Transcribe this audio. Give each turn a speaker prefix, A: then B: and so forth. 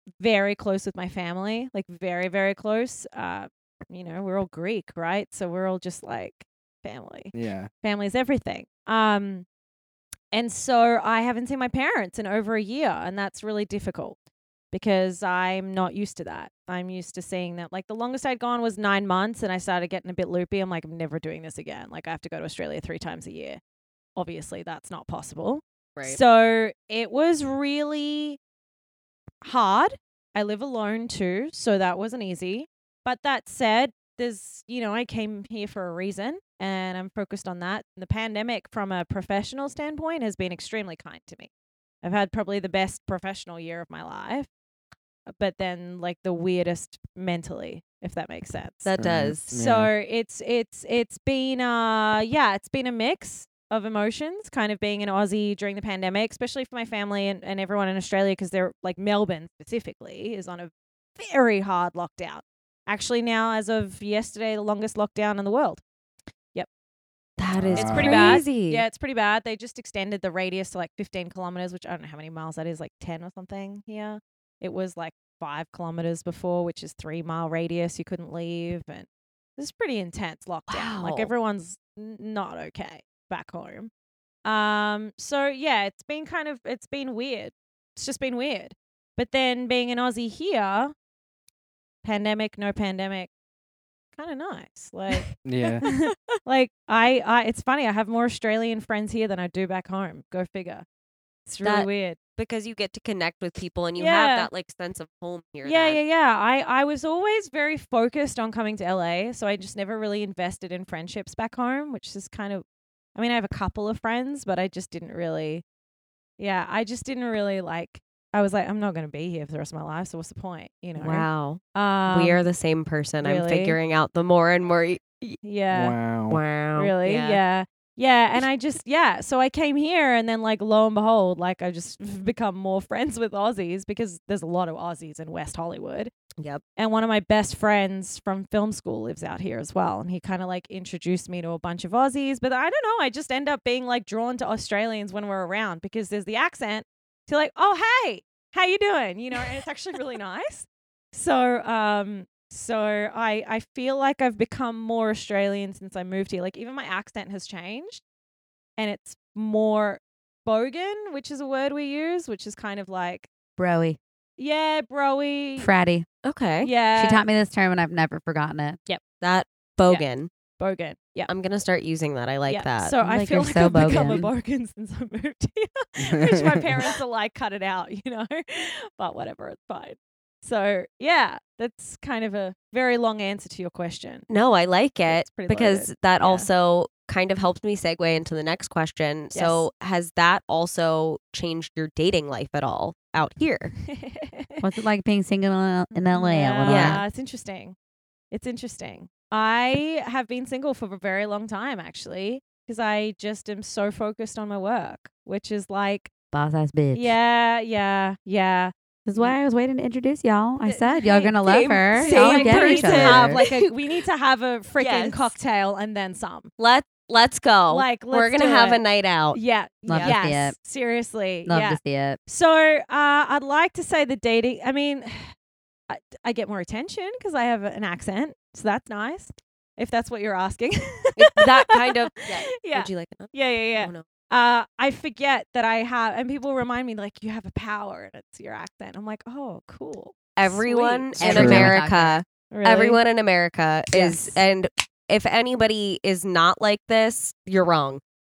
A: very close with my family, like very very close. Uh, you know, we're all Greek, right? So we're all just like family.
B: Yeah.
A: family is everything. Um, and so I haven't seen my parents in over a year, and that's really difficult because I'm not used to that. I'm used to seeing that. Like the longest I'd gone was nine months, and I started getting a bit loopy. I'm like, I'm never doing this again. Like I have to go to Australia three times a year. Obviously, that's not possible. So it was really hard. I live alone too, so that wasn't easy. But that said, there's, you know, I came here for a reason and I'm focused on that. The pandemic, from a professional standpoint, has been extremely kind to me. I've had probably the best professional year of my life, but then like the weirdest mentally, if that makes sense.
C: That
B: Mhm.
C: does.
B: Yeah.
A: So it's it's it's been uh yeah, it's been a mix of emotions, kind of being an Aussie during the pandemic, especially for my family and, and everyone in Australia, because they're like Melbourne specifically is on a very hard lockdown. Actually, now as of yesterday, the longest lockdown in the world.
C: That
B: is
C: is
B: It's
A: pretty bad.
C: crazy.
A: Yeah, it's pretty bad. They just extended the radius to like 15 kilometers, which I don't know how many miles that is, like 10 or something here. It was like five kilometers before, which is three mile radius. You couldn't leave. And this is pretty intense
C: Wow.
A: lockdown. Like everyone's n- not okay back home. Um, so yeah, it's been kind of, it's been weird. It's just been weird. But then being an Aussie here, pandemic, no pandemic, kind of nice. Like,
B: Yeah.
A: like I, I, it's funny. I have more Australian friends here than I do back home. Go figure. It's really
C: That-
A: weird.
C: Because you get to connect with people and you
A: Yeah.
C: have that like sense of home here.
A: Yeah,
C: then.
A: yeah, yeah. I, I was always very focused on coming to LA, so I just never really invested in friendships back home, which is kind of. I mean, I have a couple of friends, but I just didn't really. Yeah, I just didn't really like. I was like, I'm not going to be here for the rest of my life, so what's the point? You know.
C: Wow.
A: Um,
C: we are the same person. I'm
A: really?
C: figuring out the more and more. y-
A: Yeah.
B: wow.
C: Wow.
A: Really? Yeah. yeah. and I just yeah, so I came here and then like lo and behold, like I just become more friends with Aussies because there's a lot of Aussies in West Hollywood.
C: Yep.
A: And one of my best friends from film school lives out here as well, and he kind of like introduced me to a bunch of Aussies, but I don't know, I just end up being like drawn to Australians when we're around because there's the accent. To like, "Oh, hey. How you doing?" You know, and it's actually really nice. So, um so I I feel like I've become more Australian since I moved here. Like even my accent has changed, and it's more bogan, which is a word we use, which is kind of like
D: broy,
A: Yeah, broy.
D: fratty.
C: Okay.
A: yeah.
D: she taught me this term and I've never forgotten it.
C: That bogan.
A: Bogan. Yeah.
C: I'm gonna start using that. I like
A: yeah.
C: that.
A: So
D: I'm
A: I
D: like,
A: feel
D: you're
A: like
D: so
A: I've become a bogan since I moved here, which my parents are like, cut it out, you know. But whatever, it's fine. So yeah, that's kind of a very long answer to your question.
C: no, I like it
A: It's pretty
C: because
A: loaded.
C: that
A: Yeah.
C: also kind of helped me segue into the next question. So has that also changed your dating life at all out here?
D: What's it like being single in L- in LA?
A: Yeah,
D: Eleanor?
C: Yeah.
A: it's interesting. It's interesting. I have been single for a very long time, actually, because I just am so focused on my work, which is like,
D: Boss ass bitch.
A: yeah, yeah, yeah.
D: This is why I was waiting to introduce y'all. I
A: Uh,
D: said y'all
A: hey,
D: gonna love
C: same-
D: her.
C: same
D: Y'all
A: Like,
D: get
A: we
D: each
A: need to have
D: other.
A: like a we need to have a freaking
C: Yes.
A: cocktail and then some.
C: Let Let's go.
A: Like
C: We're
A: let's
C: gonna
A: do
C: have a
A: it.
C: night out.
A: yeah.
D: Love to see
A: yes. Seriously.
D: Love
A: yeah.
D: to see it.
A: So uh, I'd like to say the dating. I mean, I, I get more attention because I have an accent, so that's nice. If that's what you're asking,
C: It- that kind of. Yeah.
A: yeah.
C: Would you like it?
A: yeah, yeah, yeah.
C: Oh, no.
A: Uh, I forget that I have, and people remind me like you have a power, and it's your accent. I'm like, oh, cool.
C: Everyone
A: Sweet.
C: in
B: True.
C: America
A: Really?
C: Everyone in America
A: Yes.
C: is, and if anybody is not like this, you're wrong.